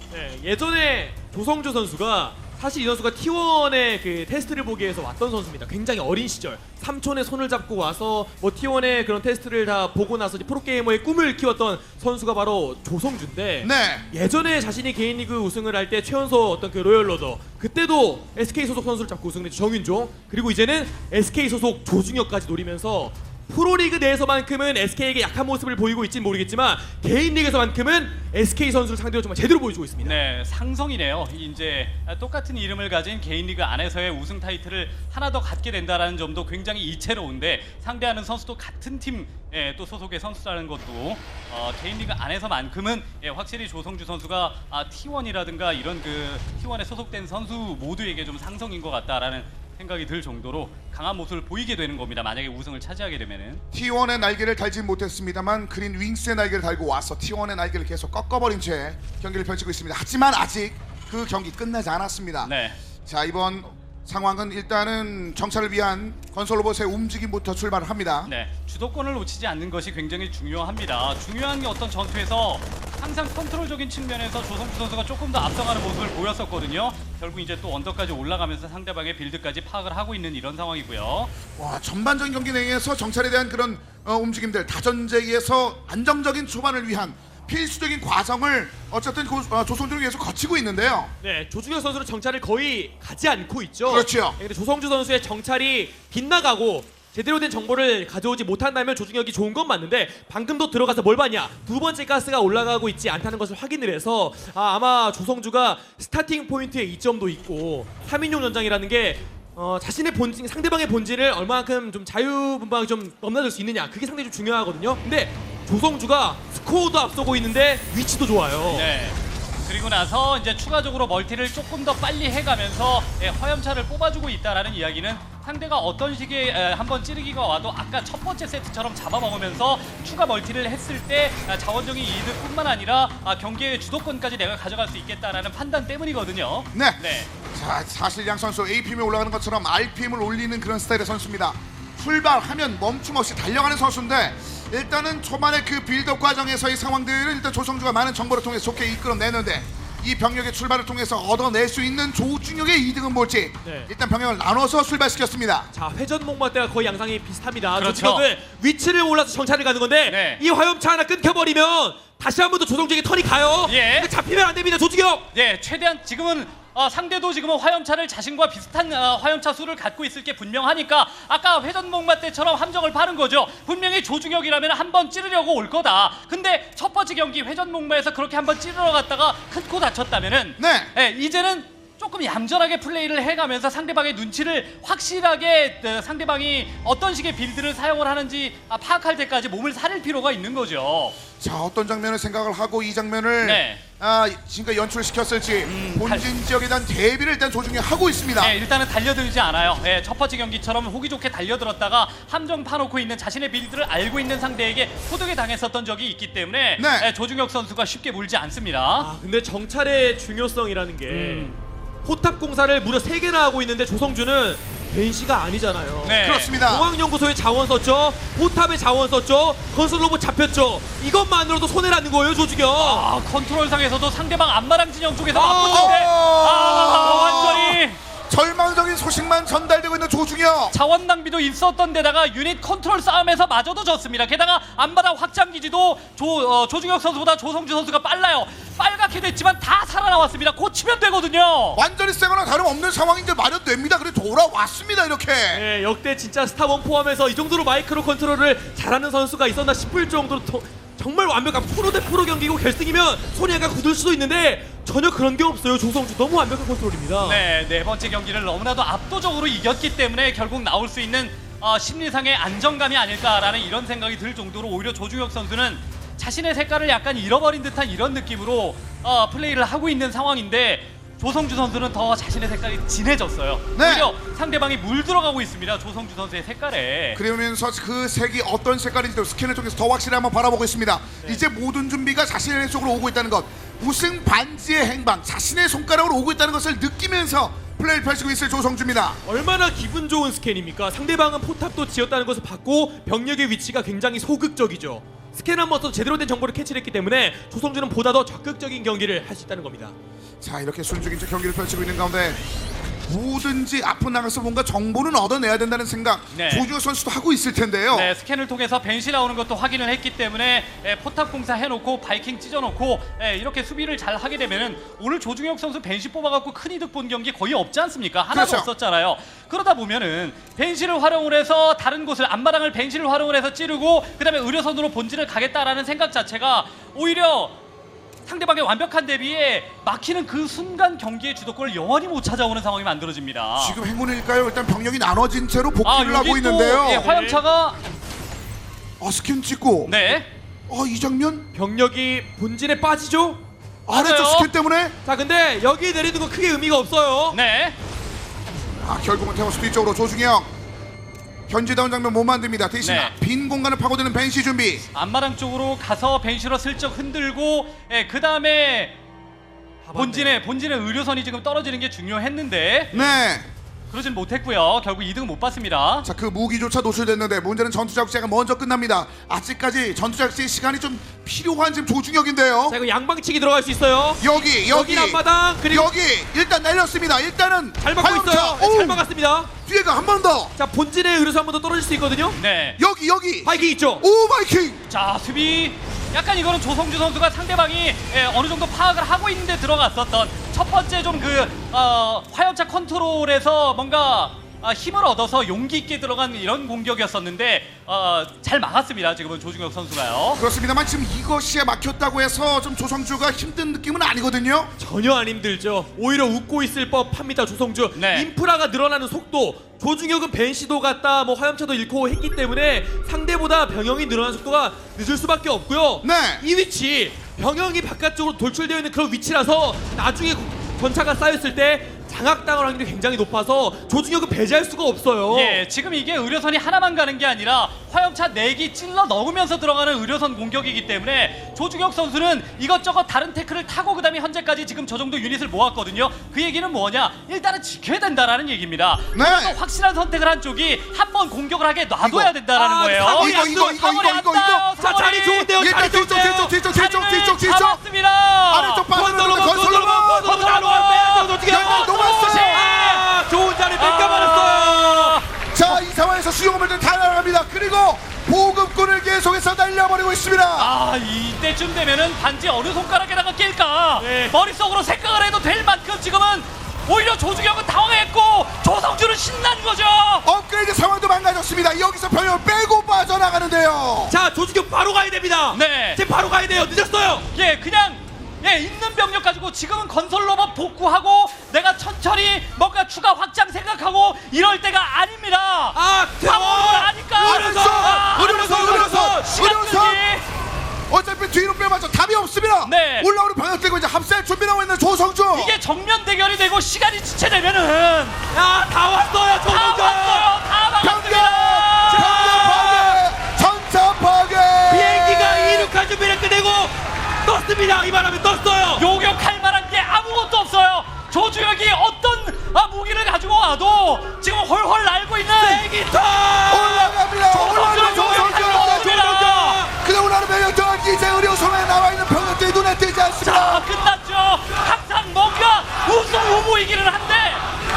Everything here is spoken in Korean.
네, 예전에 조성주 선수가 사실 이 선수가 T1의 그 테스트를 보기 위해서 왔던 선수입니다. 굉장히 어린 시절 삼촌의 손을 잡고 와서 뭐 T1의 그런 테스트를 다 보고 나서 이제 프로게이머의 꿈을 키웠던 선수가 바로 조성주인데 네. 예전에 자신이 개인 리그 우승을 할 때 최연소 어떤 그 로열 로더 그때도 SK 소속 선수를 잡고 우승을 했죠 정윤종 그리고 이제는 SK 소속 조중혁까지 노리면서 프로리그 내에서만큼은 SK에게 약한 모습을 보이고 있진 모르겠지만 개인 리그에서만큼은 SK 선수를 상대로 정말 제대로 보여주고 있습니다. 네, 상성이네요. 이제 똑같은 이름을 가진 개인 리그 안에서의 우승 타이틀을 하나 더 갖게 된다라는 점도 굉장히 이채로운데 상대하는 선수도 같은 팀 예, 또 소속의 선수라는 것도 어, 개인 리그 안에서만큼은 예, 확실히 조성주 선수가 아, T1이라든가 이런 그 T1에 소속된 선수 모두에게 좀 상성인 것 같다라는 생각이 들 정도로 강한 모습을 보이게 되는 겁니다. 만약에 우승을 차지하게 되면은. T1의 날개를 달지 못했습니다만 그린 윙스의 날개를 달고 와서 T1의 날개를 계속 꺾어버린 채 경기를 펼치고 있습니다. 하지만 아직 그 경기 끝나지 않았습니다. 네. 자 이번 상황은 일단은 정찰을 위한 건설 로봇의 움직임부터 출발을 합니다. 네, 주도권을 놓치지 않는 것이 굉장히 중요합니다. 중요한 게 어떤 전투에서 항상 컨트롤적인 측면에서 조성주 선수가 조금 더 앞서가는 모습을 보였었거든요. 결국 이제 또 언덕까지 올라가면서 상대방의 빌드까지 파악을 하고 있는 이런 상황이고요. 와 전반적인 경기 내에서 정찰에 대한 그런 어, 움직임들 다전제기에서 안정적인 초반을 위한 필수적인 과정을 어쨌든 고, 어, 조성준을 위해서 거치고 있는데요. 네, 조중혁 선수는 정찰을 거의 가지 않고 있죠. 그렇죠. 네, 근데 조성주 선수의 정찰이 빗나가고 제대로 된 정보를 가져오지 못한다면 조중혁이 좋은 건 맞는데 방금도 들어가서 뭘 봤냐? 두 번째 가스가 올라가고 있지 않다는 것을 확인을 해서 아, 아마 조성주가 스타팅 포인트에 이점도 있고 3인용 연장이라는 게 어, 자신의 본진 상대방의 본진을 얼마만큼 좀 자유분방하게 좀 넘나들 수 있느냐. 그게 상당히 좀 중요하거든요. 근데 조성주가 스코어도 앞서고 있는데 위치도 좋아요. 네. 그리고 나서 이제 추가적으로 멀티를 조금 더 빨리 해가면서 예, 화염차를 뽑아주고 있다라는 이야기는 상대가 어떤 식의 에, 한번 찌르기가 와도 아까 첫 번째 세트처럼 잡아먹으면서 추가 멀티를 했을 때 아, 자원적인 이득뿐만 아니라 아, 경기의 주도권까지 내가 가져갈 수 있겠다라는 판단 때문이거든요. 네. 네. 자, 사실 양 선수 APM에 올라가는 것처럼 RPM을 올리는 그런 스타일의 선수입니다. 출발하면 멈춤 없이 달려가는 선수인데 일단은 초반에 그 빌드업 과정에서의 상황들을 일단 조성주가 많은 정보를 통해 서 좋게 이끌어내는데 이 병력의 출발을 통해서 얻어낼 수 있는 조중혁의 이득은 뭘지 네. 일단 병력을 나눠서 출발시켰습니다. 자 회전 목마 때가 거의 양상이 비슷합니다. 그렇죠. 조중혁은 위치를 몰라서 정찰을 가는 건데 네. 이 화염차 하나 끊겨버리면 다시 한 번 더 조성중에 턴이 가요. 예. 근데 잡히면 안 됩니다. 조중혁. 네, 최대한 지금은 어, 상대도 지금은 화염차를 자신과 비슷한 어, 화염차 수를 갖고 있을 게 분명하니까 아까 회전목마 때처럼 함정을 파는 거죠. 분명히 조중혁이라면 한 번 찌르려고 올 거다. 근데 첫 번째 경기 회전목마에서 그렇게 한 번 찌르러 갔다가 큰 코 다쳤다면은 네. 예, 이제는 조금 얌전하게 플레이를 해가면서 상대방의 눈치를 확실하게 어, 상대방이 어떤 식의 빌드를 사용을 하는지 아, 파악할 때까지 몸을 사릴 필요가 있는 거죠. 자 어떤 장면을 생각을 하고 이 장면을 네. 아, 지금까지 연출시켰을지 음, 본진 지역에 대한 대비를 일단 조중혁 하고 있습니다. 네, 일단은 달려들지 않아요. 예, 첫 번째 경기처럼 호기 좋게 달려들었다가 함정 파놓고 있는 자신의 빌드를 알고 있는 상대에게 호되게 당했었던 적이 있기 때문에 네. 예, 조중혁 선수가 쉽게 물지 않습니다. 아 근데 정찰의 중요성이라는 게 음. 포탑 공사를 무려 3개나 하고 있는데 조성주는 벤시가 아니잖아요. 네. 그렇습니다. 공항연구소에 자원 썼죠. 포탑에 자원 썼죠. 건설 로봇 잡혔죠. 이것만으로도 손해라는 거예요, 조중혁. 아, 컨트롤상에서도 상대방 안마랑 진영 쪽에서 아, 맞붙는데 어. 아, 완전히 절망적인 소식만 전달되고 조중혁. 자원 낭비도 있었던 데다가 유닛 컨트롤 싸움에서 마저도 졌습니다. 게다가 안마당 확장 기지도 조, 어, 조중혁 선수보다 조성주 선수가 빨라요. 빨갛게 됐지만 다 살아나왔습니다. 고치면 되거든요. 완전히 세거나 다름없는 이제 마련됩니다. 그래 돌아왔습니다 이렇게. 네, 역대 진짜 스타원 포함해서 이 정도로 마이크로 컨트롤을 잘하는 선수가 있었나 싶을 정도로 더- 정말 완벽한 프로 대 프로 경기고 결승이면 약간 굳을 수도 있는데 전혀 그런 게 없어요. 조성주 너무 완벽한 컨트롤입니다. 네, 네 번째 경기를 너무나도 압도적으로 이겼기 때문에 결국 나올 수 있는 어, 심리상의 안정감이 아닐까라는 이런 생각이 들 정도로 오히려 조중혁 선수는 자신의 색깔을 약간 잃어버린 듯한 이런 느낌으로 어, 플레이를 하고 있는 상황인데 조성주 선수는 더 자신의 색깔이 진해졌어요. 네. 오히려 상대방이 물들어가고 있습니다. 조성주 선수의 색깔에. 그러면서 그 색이 어떤 색깔인지도 스캔을 통해서 더 확실히 한번 바라보고 있습니다. 이제 모든 준비가 자신의 쪽으로 오고 있다는 것. 우승 반지의 행방, 자신의 손가락으로 오고 있다는 것을 느끼면서 플레이를 펼치고 있을 조성주입니다. 얼마나 기분 좋은 스캔입니까? 상대방은 포탑도 지었다는 것을 봤고 병력의 위치가 굉장히 소극적이죠. 스캔 한 번 써서 제대로 된 정보를 캐치를 했기 때문에 조성주는 보다 더 적극적인 경기를 할 수 있다는 겁니다. 자 이렇게 순조긴 경기를 펼치고 있는 가운데 뭐든지 앞으로 나가서 뭔가 정보는 얻어내야 된다는 생각 네. 조중혁 선수도 하고 있을 텐데요. 네, 스캔을 통해서 벤시 나오는 것도 확인을 했기 때문에 예, 포탑 공사 해놓고 바이킹 찢어놓고 예, 이렇게 수비를 잘 하게 되면은 오늘 조중혁 선수 벤시 뽑아갖고 큰 이득 본 경기 거의 없지 않습니까? 하나도 그렇죠. 없었잖아요. 그러다 보면은 벤시를 활용을 해서 다른 곳을 앞마당을 벤시를 활용을 해서 찌르고 그다음에 의료선으로 본진을 가겠다라는 생각 자체가 오히려 상대방의 완벽한 대비에 막히는 그 순간 경기의 주도권을 영원히 못 찾아오는 상황이 만들어집니다. 지금 행운일까요? 일단 병력이 나눠진 채로 아, 복귀를 하고 여기 또, 있는데요. 예, 화염차가 아 스캔 찍고 네. 아, 이 장면 병력이 본진에 빠지죠? 아래쪽 맞아요. 스캔 때문에 자 근데 여기 내리는 건 크게 의미가 없어요. 네. 아 결국은 태워스 뒤쪽으로 조중혁 현지다운 장면 못 만듭니다. 대신 네. 빈 공간을 파고드는 벤시 준비. 안마랑 쪽으로 가서 벤시로 슬쩍 흔들고 예, 그 다음에 본진의 본진의 의료선이 지금 떨어지는 게 중요했는데 네. 그러진 못했고요. 결국 이득은 못 봤습니다. 자 그 무기조차 노출됐는데 문제는 전투 작전가 먼저 끝납니다. 아직까지 전투 작전 시간이 좀 필요한 지금 조중혁인데요. 자 이거 양방치기 들어갈 수 있어요. 여기 여기 여기 앞마당 그리고 여기 일단 날렸습니다. 일단은 잘 막고. 있어요. 네, 오! 잘 막았습니다. 뒤에가 한 번 더. 자 본진의 의료수 한 번 더 떨어질 수 있거든요. 네. 여기 여기. 바이킹 있죠. 오 마이킹. 자 수비 약간 이거는 조성주 선수가 상대방이 예, 어느 정도 파악을 하고 있는데 들어갔었던 첫 번째 좀그 화염차 컨트롤에서 뭔가 아, 힘을 얻어서 용기 있게 들어간 이런 공격이었었는데 어, 잘 막았습니다. 지금은 조중혁 선수가요. 그렇습니다만 지금 이것이 막혔다고 해서 좀 조성주가 힘든 느낌은 아니거든요. 전혀 안 힘들죠. 오히려 웃고 있을 법합니다. 조성주. 네. 인프라가 늘어나는 속도. 조중혁은 벤시도 갔다 뭐 화염차도 잃고 했기 때문에 상대보다 병영이 늘어나는 속도가 늦을 수밖에 없고요. 네. 이 위치 병영이 바깥쪽으로 돌출되어 있는 그런 위치라서 나중에 전차가 쌓였을 때 장악당할 확률이 굉장히 높아서 조중혁은 배제할 수가 없어요. 예, 지금 이게 의료선이 하나만 가는 게 아니라 화염차 4기 찔러 넣으면서 들어가는 의료선 공격이기 때문에 조중혁 선수는 이것저것 다른 태클을 타고 그다음에 현재까지 지금 저 정도 유닛을 모았거든요. 그 얘기는 뭐냐? 일단은 지켜야 된다라는 얘기입니다. 네. 그래서 확실한 선택을 한 쪽이 한 번 공격을 하게 놔둬야. 된다라는 아, 거예요. 사거리 이거, 안 이거, 들어, 이거, 사거리 이거, 안 이거, 닿아요. 이거. 자, 자리 좋은데요. 일단 자리 뒤쪽, 좋은데요. 뒤쪽, 뒤쪽, 뒤쪽, 뒤쪽, 뒤쪽. 잡았습니다. 아래쪽 빠져나가는 건설로만, 건설로만. 건설로만, 건설로만 빼야죠. 어떻게 야, 이거 녹았어요. 아, 좋은 자리 아. 뺏겨버렸어요. 자, 이 상황에서 수용업을 다 날아갑니다. 그리고 보급군을 계속해서 날려버리고 있습니다. 아 이때쯤 되면은 반지 어느 손가락에다가 낄까 네. 머릿속으로 생각을 해도 될 만큼 지금은 오히려 조주경은 당황했고 조성주는 신난 거죠 업그레이드 상황도 망가졌습니다. 여기서 병력 빼고 빠져나가는데요. 자, 조직경 바로 가야 됩니다. 네. 지금 바로 가야 돼요. 늦었어요. 예 그냥 예 있는 병력 가지고 지금은 건설 로봇 복구하고 내가 천천히 뭔가 추가 확장 생각하고 이럴 때가 아닙니다 아, 방어를 하니까 의료선! 아! 시간 의료선! 끌기 어차피 뒤로 빼봤자 답이 없습니다. 네. 올라오는 병력 들고 이제 합살 준비하고 있는 조성주. 이게 정면 대결이 되고 시간이 지체되면은 야, 다 왔어요. 다 조성주. 왔어요 다! 막았습니다! 전차 파괴! 비행기가 이륙할 준비를 끝내고 떴습니다. 이 바람에 떴어요. 요격할 만한 게 아무것도 없어요. 조주혁이 어떤 아, 무기를 가지고 와도 지금 헐헐 날고 있는 세기터. 올라갑니다. 올라가는 조성주, 조성주. 조성주. 그냥 올라가는 병력들 이제 의료 선에 나와 있는 병력들이 눈에 띄지 않습니다. 자 끝났죠. 항상 뭔가 우승 후보이기는 한데